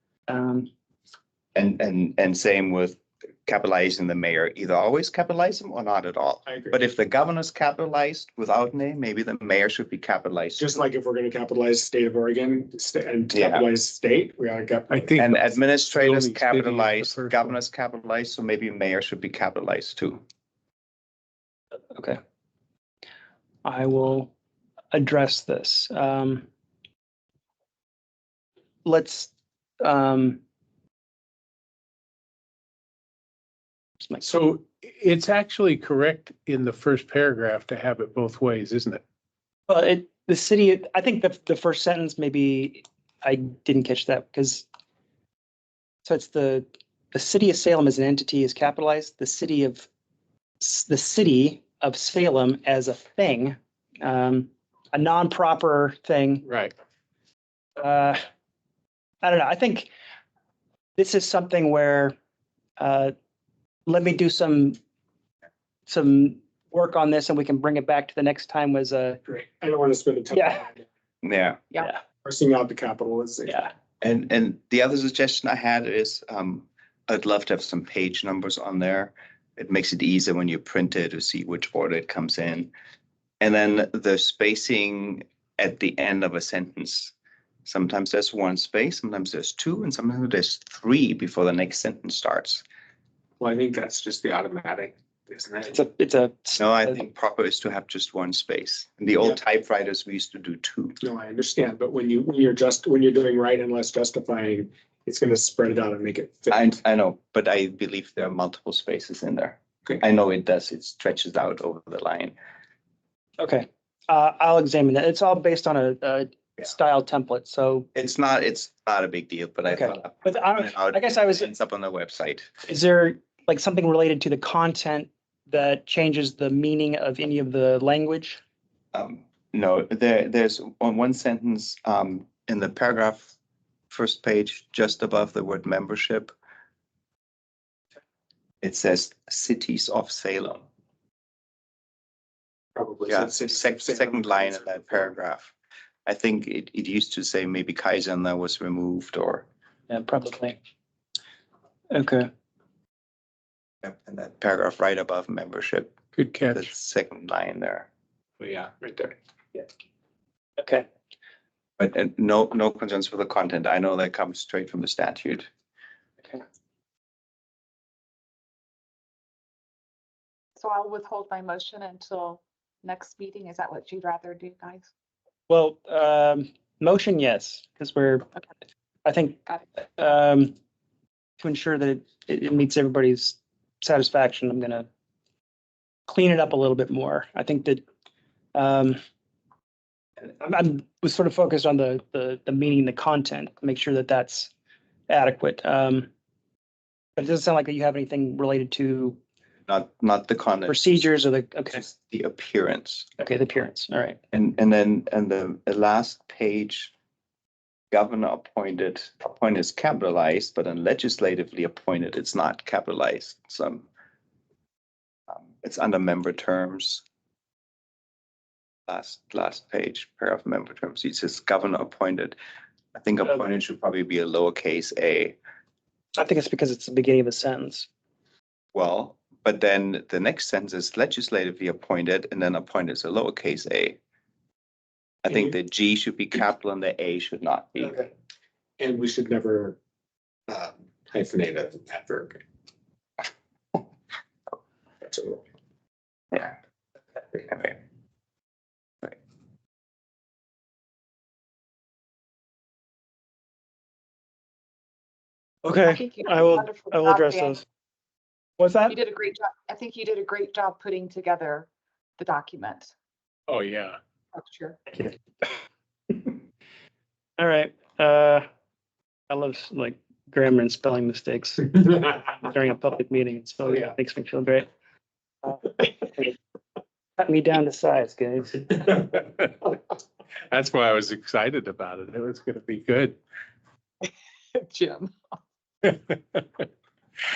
Um, And, and, and same with capitalizing the mayor, either always capitalize him or not at all. I agree. But if the governor's capitalized without name, maybe the mayor should be capitalized. Just like if we're gonna capitalize state of Oregon sta- and Yeah. capitalize state, we ought to cap. I think- And administrators Only city is the capitalized, first one. governors capitalized, so maybe mayor should be capitalized too. Okay. I will address this. Um, let's, um, So it's actually correct in the first paragraph to have it both ways, isn't it? well, it, the city, I think the, the first sentence, maybe I didn't catch that because so it's the, the city of Salem as an entity is capitalized, the city of, the city of Salem as a thing, um, a non-proper thing Right. uh, I don't know. I think this is something where uh, let me do some some work on this, and we can bring it back to the next time. Was a Great. I don't want to spend a ton. of Yeah. time Yeah. yeah, Parsing out the capitalization. yeah. And, and the other suggestion I had is, um, I'd love to have some page numbers on there. It makes it easier when you print it to see which order it comes in. And then the spacing at the end of a sentence. Sometimes there's one space, sometimes there's two, and sometimes there's three before the next sentence starts. Well, I think that's just the automatic, isn't It's a it's a No, I think proper is to have just one space. In the old typewriters, we used to do two. No, I understand, but when you, when you're just, when you're doing right and less justifying, it's gonna spread it out and make it. fit. I, I know, but I believe there are multiple spaces in there. Okay. I know it does, it stretches out over the line. okay. Uh, I'll examine that. It's all based on a, a Yeah. style template. So, It's not, it's not a big deal, but I Okay. thought. but I, I guess I was. It's up on the website. Is there like something related to the content that changes the meaning of any of the language? Um, no, there, there's on one sentence, um, in the paragraph, first page, just above the word membership. It says cities of Salem. Probably. Yeah, sec- second line in that paragraph. I think it, it used to say maybe Kaiser and that was removed or Yeah, probably. Okay. in that paragraph right above membership, Good the catch. second line there. Yeah, right there. Okay. But and no, no concerns with the content. I know that comes straight from the statute. So I'll withhold my motion until next meeting. Is that what you'd rather do, guys? Well, um, motion, yes, because we're, I think, Got um, to ensure that it, it meets everybody's satisfaction, I'm gonna clean it up a little bit more. I think that, um, I'm, I'm, was sort of focused on the, the, the meaning, the content, make sure that that's adequate. Um, but it doesn't sound like that you have anything related to Not, not the content. procedures or the, okay, just The appearance. okay, the appearance, all right. And, and then, and the the last page, governor appointed, appointed is capitalized, but then legislatively appointed, it's not capitalized. Some, um, it's under member terms. Last, last page, pair of member terms, it says governor appointed. I think Okay. appointed should probably be a lowercase a. I think it's because it's the beginning of a sentence. Well, but then the next sentence is legislatively appointed and then appointed is a lowercase a. I think Mhm. the G should be capital and the A should not be. Okay. And we should never um, hyphenate an adverb. That's a rule. Yeah. Okay. Okay. think you I did a will- wonderful I will job, address Dan. those. What's that? You did a great job. I think you did a great job putting together the document Oh, yeah. structure. All right. Uh, I love like grammar and spelling mistakes during a public meeting. It's so Yeah. yeah, makes me feel great. Uh, Cut me down to size, guys. That's why I was excited about it. It was going to be good. Jim.